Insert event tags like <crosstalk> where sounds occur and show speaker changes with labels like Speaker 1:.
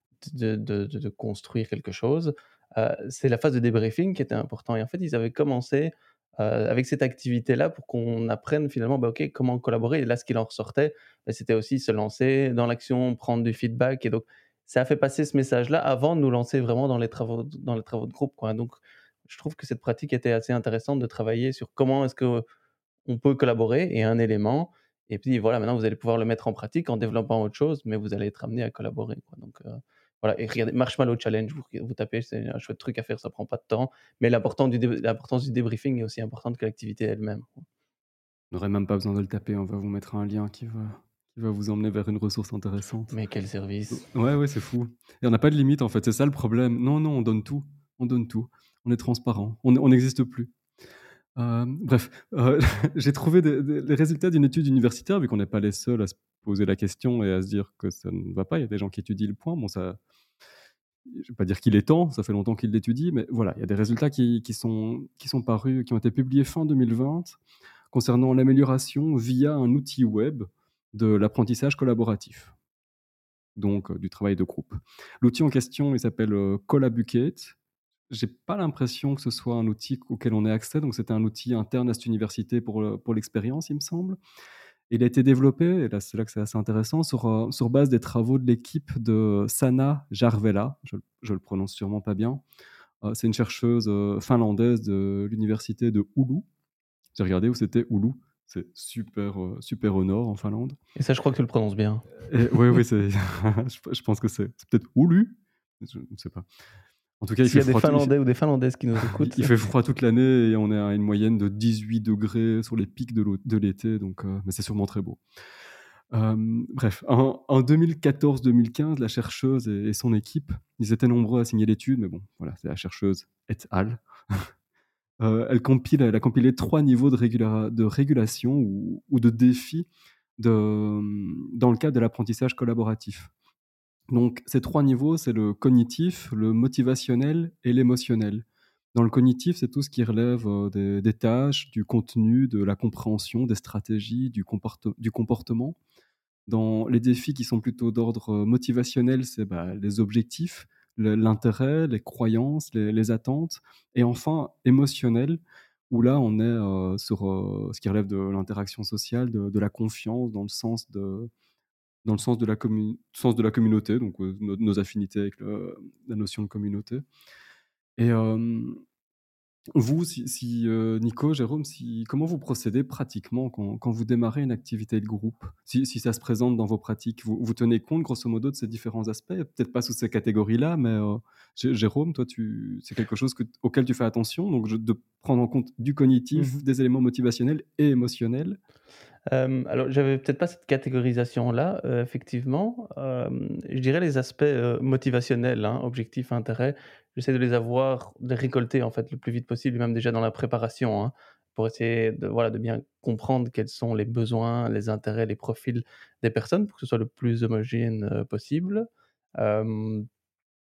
Speaker 1: de de de de construire quelque chose, heu, c'est la phase de débriefing qui était important. Et en fait ils avaient commencé heu, avec cette activité-là pour qu'on apprenne finalement, bah, comment collaborer. Et là, ce qu'il en ressortait, bah, c'était aussi se lancer dans l'action, prendre du feedback. Et donc ça a fait passer ce message-là avant de nous lancer vraiment dans les travaux dans les travaux de groupe, quoi. Donc je trouve que cette pratique était assez intéressante de travailler sur comment est-ce qu'on peut collaborer et un élément et puis voilà, maintenant vous allez pouvoir le mettre en pratique en développant autre chose, mais vous allez être amené à collaborer. Donc heu, voilà et regardez Marshmallow Challenge, vous tapez, c'est un chouette truc à faire, ça prend pas de temps mais l'important du dé l'importance du débriefing est aussi importante que l'activité elle-même.
Speaker 2: On n'aurait même pas besoin de le taper, on va vous mettre un lien qui va qui va vous emmener vers une ressource intéressante.
Speaker 1: Mais quel service!
Speaker 2: ouais, ouais, c'est fou et on n'a pas de limite, en fait, c'est ça le problème. Non, non, on donne tout, on donne tout. On est transparent, on n'existe plus. Hem, bref, heu, <laughs> j'ai trouvé des des les résultats d'une étude universitaire, vu qu'on n'est pas les seuls à se poser la question et à se dire que ça ne va pas. Il y a des gens qui étudient le point. Bon, ça je ne vais pas dire qu'il est temps, ça fait longtemps qu'ils l'étudient, mais voilà, il y a des résultats qui qui sont qui sont parus, qui ont été publiés fin 2020 concernant l'amélioration via un outil web de l'apprentissage collaboratif, donc heu, du travail de groupe. L'outil en question, il s'appelle, heu, Collabucate. J'ai pas l'impression que ce soit un outil auquel on ait accès, donc c'était un outil interne à cette université pour, heu, pour l'expérience, il me semble. Il a été développé, et là c'est là que c'est assez intéressant, sur, sur base des travaux de l'équipe de Sanna Järvelä, je le prononce sûrement pas bien. C'est une chercheuse, heu, finlandaise de l'université de Oulu. J'ai regardé où c'était Oulu, c'est super, heu, super au nord en Finlande
Speaker 1: Et ça, je crois que tu le prononces bien.
Speaker 2: et oui, oui, <laughs> je pense que c'est peut-être Oulu? Je ne sais pas. En tout cas, il
Speaker 1: S'il y a des
Speaker 2: il
Speaker 1: Finlandais ou des Finlandaises qui nous <laughs>
Speaker 2: il
Speaker 1: écoutent,
Speaker 2: il fait froid toute l'année et on est à une moyenne de 18 degrés sur les pics de l'été donc heu, mais c'est sûrement très beau. Bref, en en 2014-2015, la chercheuse et et son équipe, ils étaient nombreux à signer l'étude, mais bon, voilà, c'est la chercheuse et al. <laughs> Heu, elle compile elle a compilé 3 niveaux de régula de régulation ou de défis dans le cadre de l'apprentissage collaboratif. Donc ces 3 niveaux, c'est le cognitif, le motivationnel et l'émotionnel. Dans le cognitif, c'est tout ce qui relève, heu, des tâches, du contenu, de la compréhension, des stratégies, du comporte du comportement. Dans les défis qui sont plutôt d'ordre, heu, motivationnel, c'est, bah, les objectifs, l'intérêt, les croyances, les attentes et enfin émotionnel, où là on est, heu, sur, heu, ce qui relève de l'interaction sociale, de la confiance dans le sens de dans le sens de la, sens de la communauté, donc nos, affinités avec la notion de communauté. Et vous, si, euh, Nico, Jérôme, si, comment vous procédez pratiquement quand, vous démarrez une activité de groupe? Si, ça se présente dans vos pratiques, vous, vous, tenez compte grosso modo de ces différents aspects? Peut-être pas sous ces catégories-là, mais euh, Jérôme, toi, c'est quelque chose auquel tu fais attention, donc de prendre en compte du cognitif, mmh des éléments motivationnels et émotionnels
Speaker 1: euh, alors, j'avais peut-être pas cette catégorisation-là, effectivement. je dirais les aspects motivationnels, hein, objectifs, intérêts j'essaie de les avoir, de les récolter en fait le plus vite possible, même déjà dans la préparation, hein, pour essayer de, voilà, de bien comprendre quels sont les besoins, les intérêts, les profils des personnes, pour que ce soit le plus homogène euh, possible.